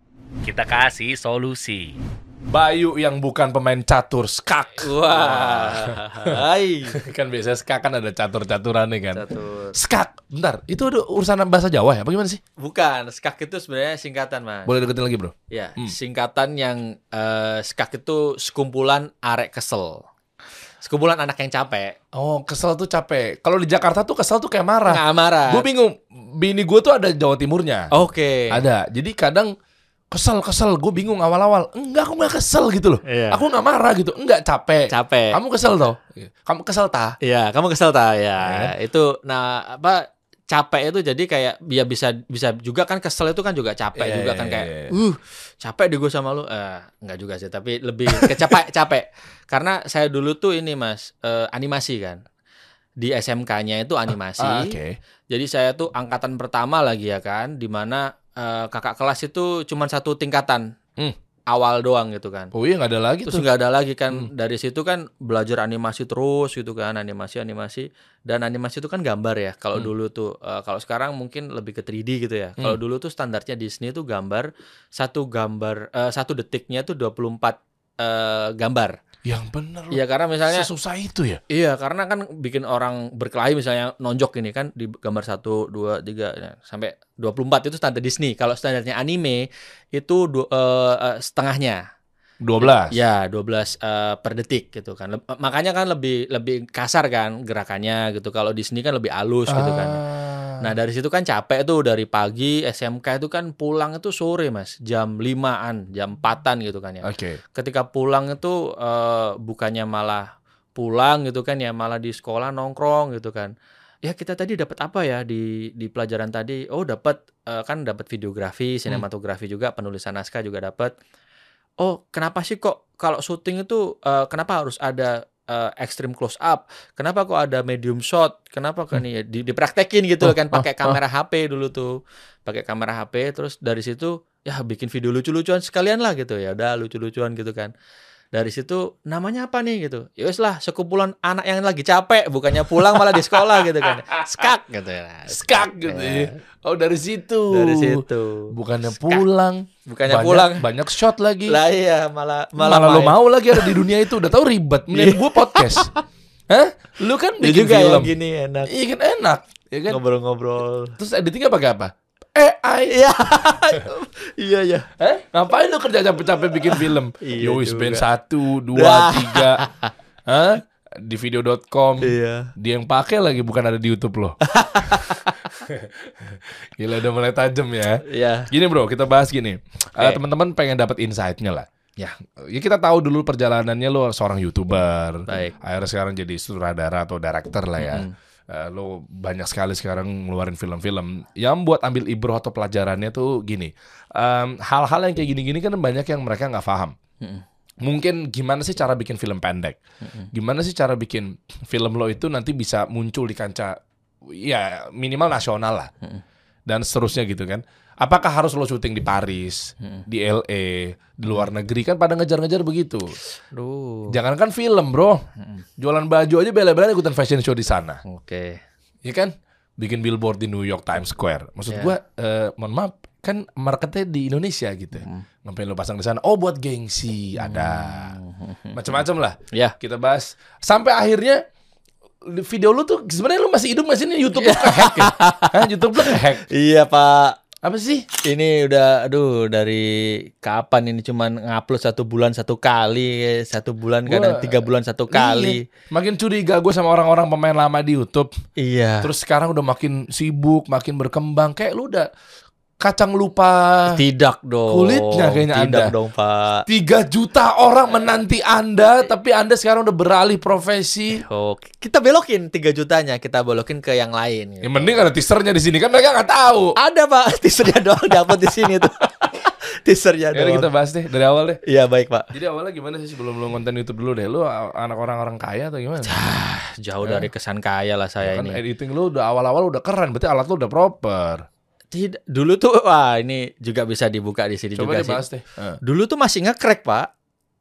Kita kasih solusi. Bayu yang bukan pemain catur, skak. wah, hai. kan biasanya skak kan ada catur-caturannya kan. Satu. Skak, bentar, itu ada urusan bahasa Jawa ya? Bagaimana sih? Bukan, skak itu sebenarnya singkatan, Mas. Boleh deketin lagi bro? Ya, Hmm. singkatan yang eh, skak itu sekumpulan arek kesel. Sekumpulan anak yang capek. Oh, kesel tuh capek. Kalau di Jakarta tuh kesel tuh kayak marah. Nggak marah. Gue bingung, bini gue tuh ada Jawa Timurnya. Oke. Ada. Jadi kadang kesel kesel, gue bingung awal-awal. Enggak, aku nggak kesel gitu loh. Iya. Aku nggak marah gitu. Enggak capek. Capek. Kamu kesel toh? Kamu kesel tah? Iya, kamu kesel tak? Ya, Ya. itu nah apa capek itu jadi kayak ya bisa bisa juga kan kesel itu kan juga capek Iya, juga iya, kan iya, kayak iya. uh capek deh gue sama lu eh enggak juga sih tapi lebih ke capek karena saya dulu tuh ini mas eh, animasi kan di SMK-nya itu animasi Ah, Oke. jadi saya tuh angkatan pertama lagi ya kan di eh, kakak kelas itu cuma satu tingkatan Hmm. awal doang gitu kan Oh iya nggak ada lagi terus nggak ada lagi kan Hmm. dari situ kan belajar animasi terus gitu kan animasi animasi dan animasi itu kan gambar ya kalau Hmm. dulu tuh eh, kalau sekarang mungkin lebih ke 3D gitu ya kalau Hmm. dulu tuh standarnya Disney tuh gambar satu gambar eh, satu detiknya tuh 24 eh, gambar Yang bener loh. Iya karena misalnya Sesusah itu ya? Iya, karena kan bikin orang berkelahi misalnya nonjok ini kan di gambar 1 2 3 ya, sampai 24 itu standar Disney. Kalau standarnya anime itu eh, setengahnya. 12. Ya, 12 eh, per detik gitu kan. Leb- makanya kan lebih lebih kasar kan gerakannya gitu. Kalau Disney kan lebih halus gitu kan. Ah. Nah, dari situ kan capek tuh dari pagi SMK itu kan pulang itu sore, Mas. Jam 5-an, jam 4-an gitu kan ya Oke. ketika pulang itu eh, bukannya malah pulang gitu kan ya malah di sekolah nongkrong gitu kan ya kita tadi dapat apa ya di di pelajaran tadi oh dapat eh, kan dapat videografi sinematografi juga penulisan naskah juga dapat oh kenapa sih kok kalau syuting itu eh, kenapa harus ada eh, extreme close up? Kenapa kok ada medium shot? Kenapa kan ya di, dipraktekin gitu Oh, kan pakai oh, oh. kamera HP dulu tuh. Pakai kamera HP terus dari situ ya bikin video lucu-lucuan sekalian lah gitu ya. Udah lucu-lucuan gitu kan dari situ namanya apa nih gitu ya lah sekumpulan anak yang lagi capek bukannya pulang malah di sekolah gitu kan skak gitu ya Skak gitu ya. Oh dari situ. dari situ Bukannya Skak. pulang. bukannya banyak, pulang Banyak shot lagi. lah iya malah Malah, malah, lo mau lagi ada di dunia itu. Udah tahu ribet. Mending gue podcast. Hah? Lu kan bikin juga film. yang gini enak Iya kan enak. Ya kan? ngobrol-ngobrol Terus editingnya pakai apa? AI. iya iya iya Eh? Ngapain lu kerja capek-capek bikin film? Iya Yowis band satu, dua, Dah. tiga. Hah? Di video.com. iya Dia yang pakai lagi bukan ada di YouTube loh. Gila udah mulai tajam ya. iya Gini bro, kita bahas gini. Eh, Oke. teman-teman pengen dapat insight-nya lah. Ya, ya kita tahu dulu perjalanannya lo seorang youtuber, Baik. akhirnya sekarang jadi sutradara atau director lah ya. Mm-mm. Eh, lo banyak sekali sekarang ngeluarin film-film yang buat ambil ibroh atau pelajarannya tuh gini. em, hal-hal yang kayak gini-gini kan banyak yang mereka nggak paham. Mm-mm. Mungkin gimana sih cara bikin film pendek? Mm-mm. Gimana sih cara bikin film lo itu nanti bisa muncul di kancah ya minimal nasional lah. Mm-mm. Dan seterusnya gitu kan. Apakah harus lo syuting di Paris, Mm-mm. di LA, di luar negeri kan pada ngejar-ngejar begitu. Duh. Jangankan film, Bro. Mm-mm. Jualan baju aja bela-belain ikutan fashion show di sana. oke Ya kan? Bikin billboard di New York Times Square. Maksud Ya. gua eh, mohon maaf, kan marketnya di Indonesia gitu. Mm. Ngapain lo pasang di sana? Oh, buat gengsi, ada. Mm. Macam-macam lah. ya kita bahas sampai akhirnya video lu tuh sebenarnya lu masih hidup masih ini YouTube lu kehack ya? Hah, YouTube lu kehack. iya pak Apa sih? Ini udah, aduh dari kapan ini cuman ngupload satu bulan satu kali, satu bulan kadang Gua- tiga bulan satu kali. Iya. Makin curiga gue sama orang-orang pemain lama di YouTube. Iya. Terus sekarang udah makin sibuk, makin berkembang. Kayak lu udah kacang lupa. Tidak dong. Kulitnya kayaknya Tidak Anda. dong pak. Tiga juta orang menanti Anda, tapi Anda sekarang udah beralih profesi. Oh, kita belokin 3 jutanya, kita belokin ke yang lain. gitu. Ya mending ada teasernya di sini kan mereka nggak tahu. Ada pak, teasernya doang dapat di sini tuh. teasernya Ya udah kita doang. bahas deh dari awal deh. Iya baik pak. Jadi awalnya gimana sih sebelum lu konten YouTube dulu deh? Lu anak orang-orang kaya atau gimana? Jauh dari kesan kaya lah saya kan ini. editing lu udah awal-awal udah keren, berarti alat lu udah proper. Tidak, dulu tuh wah ini juga bisa dibuka di sini Coba juga dibahas sih. deh. Heeh. Dulu tuh masih nge-crack pak.